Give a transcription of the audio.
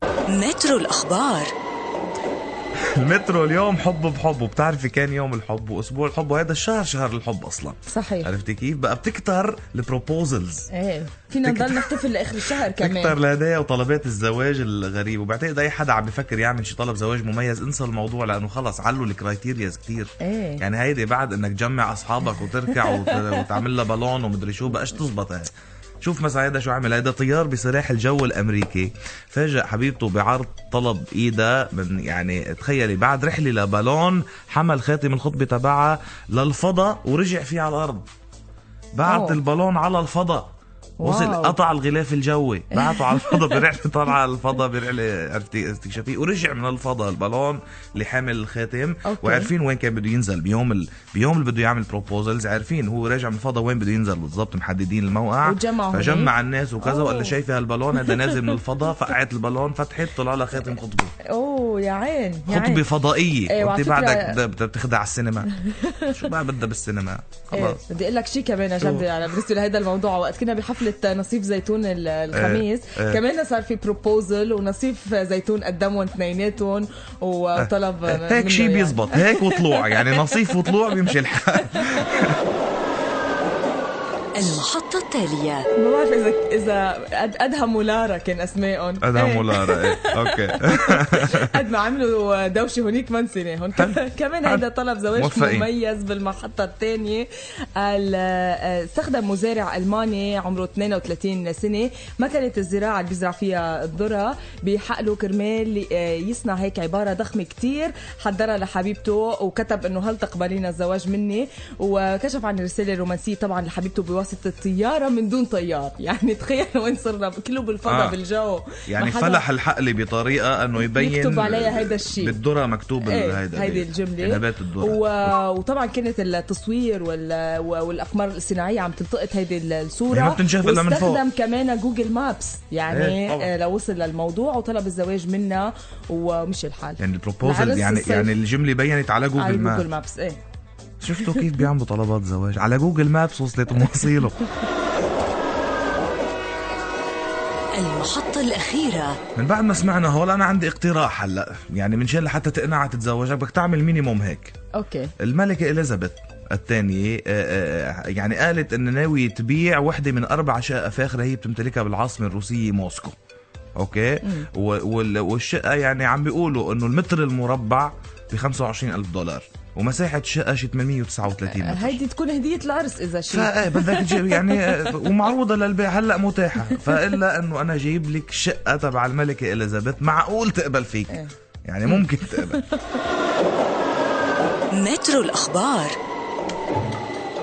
مترو الأخبار المترو اليوم حب بحب وبتعرفي كان يوم الحب واسبوع الحب وهذا الشهر شهر الحب اصلا صحيح عرفتي كيف بقى بتكتر البروبوزلز ايه فينا نضل نحتفل لاخر الشهر بتكتر كمان الهدايا وطلبات الزواج الغريب وبعتقد اي حدا عم بفكر يعمل شي طلب زواج مميز انسى الموضوع لانه خلص علوا الكرايتيرياز كتير إيه. يعني هيدي بعد انك تجمع اصحابك وتركع وت- وتعمل لها بالون ومدري شو بقاش تزبط هي. شوف مثلا هيدا شو عمل هيدا طيار بسلاح الجو الامريكي فاجأ حبيبته بعرض طلب ايدها من يعني تخيلي بعد رحله لبالون حمل خاتم الخطبه تبعها للفضاء ورجع فيه على الارض بعت أوه. البالون على الفضاء واو. وصل قطع الغلاف الجوي بعته على الفضاء برحله طلع على الفضاء برحله عرفتي استكشافيه ورجع من الفضاء البالون اللي حامل الخاتم أوكي. وعارفين وين كان بده ينزل بيوم ال... بيوم اللي بده يعمل بروبوزلز عارفين هو راجع من الفضاء وين بده ينزل بالضبط محددين الموقع وجمعوا فجمع الناس وكذا أوه. وقال له شايف هالبالون هذا نازل من الفضاء فقعت البالون فتحت طلع لها خاتم خطبه اوه يا عين يا خطبه عين إيه، فضائيه وانت وعلى فكرة- بعدك بدها- بدها بتخدع السينما شو بقى بدها بالسينما إيه. خلص بدي اقول لك شيء كمان يا شو؟ شبي على بالنسبه لهذا الموضوع وقت كنا بحفله نصيف زيتون ال- الخميس إيه. كمان صار في بروبوزل ونصيف زيتون قدمهم اثنيناتهم وطلب إيه، هيك شيء يعني؟ بيزبط هيك وطلوع يعني نصيف وطلوع بيمشي الحال المحطة التالية ما بعرف اذا اذا أد- ادهم ولارا كان اسمائهم ادهم إيه. ولارا إيه. اوكي قد ما عملوا دوشة هونيك ما نسيناهم كمان هيدا طلب زواج موفقين. مميز بالمحطة الثانية ال- آه، استخدم مزارع ألماني عمره 32 سنة مكنة الزراعة اللي بيزرع فيها الذرة بحقله كرمال آه، يصنع هيك عبارة ضخمة كتير حضرها لحبيبته وكتب انه هل تقبلين الزواج مني وكشف عن رسالة رومانسية طبعا لحبيبته بواسطة طيارة من دون طيار يعني تخيل وين صرنا كله بالفضاء آه. آه. بالجو يعني ما حدا- فلح الحقل بطريقه انه يبين يكتب عليها هيدا الشيء. بالذره مكتوب ايه هيدا يعني هيدي الجمله نبات الذره و... وطبعا كانت التصوير وال... والاقمار الصناعيه عم تلتقط هيدي ال- الصوره هي ما بتنشاف إلا من فوق. واستخدم كمان جوجل مابس إيه، يعني طبعاً. آه، لو وصل للموضوع وطلب الزواج منا ومشي الحال يعني البروبوزل العرس يعني الصيف. يعني الجمله بينت على على جوجل جوجل ماب مابس ايه شفتوا كيف بيعملوا طلبات زواج على جوجل مابس وصلت مواصيله المحطة الأخيرة من بعد ما سمعنا هول انا عندي اقتراح هلا يعني من شان لحتى تقنعها تتزوجك بدك تعمل مينيموم هيك اوكي الملكة إليزابيث الثانية آه، يعني قالت إن ناوي تبيع وحدة من أربع شقق فاخرة هي بتمتلكها بالعاصمة الروسية موسكو أوكي و- وال- والشقة يعني عم بيقولوا إنه المتر المربع ب 25 ألف دولار ومساحة الشقة شي 839 متر هيدي تكون هديه العرس اذا شيء فايه بدك تجيب يعني آه، ومعروضه للبيع هلا متاحه فالا انه انا جايب لك شقه تبع الملكه اليزابيث معقول تقبل فيك يعني ممكن تقبل مترو الأخبار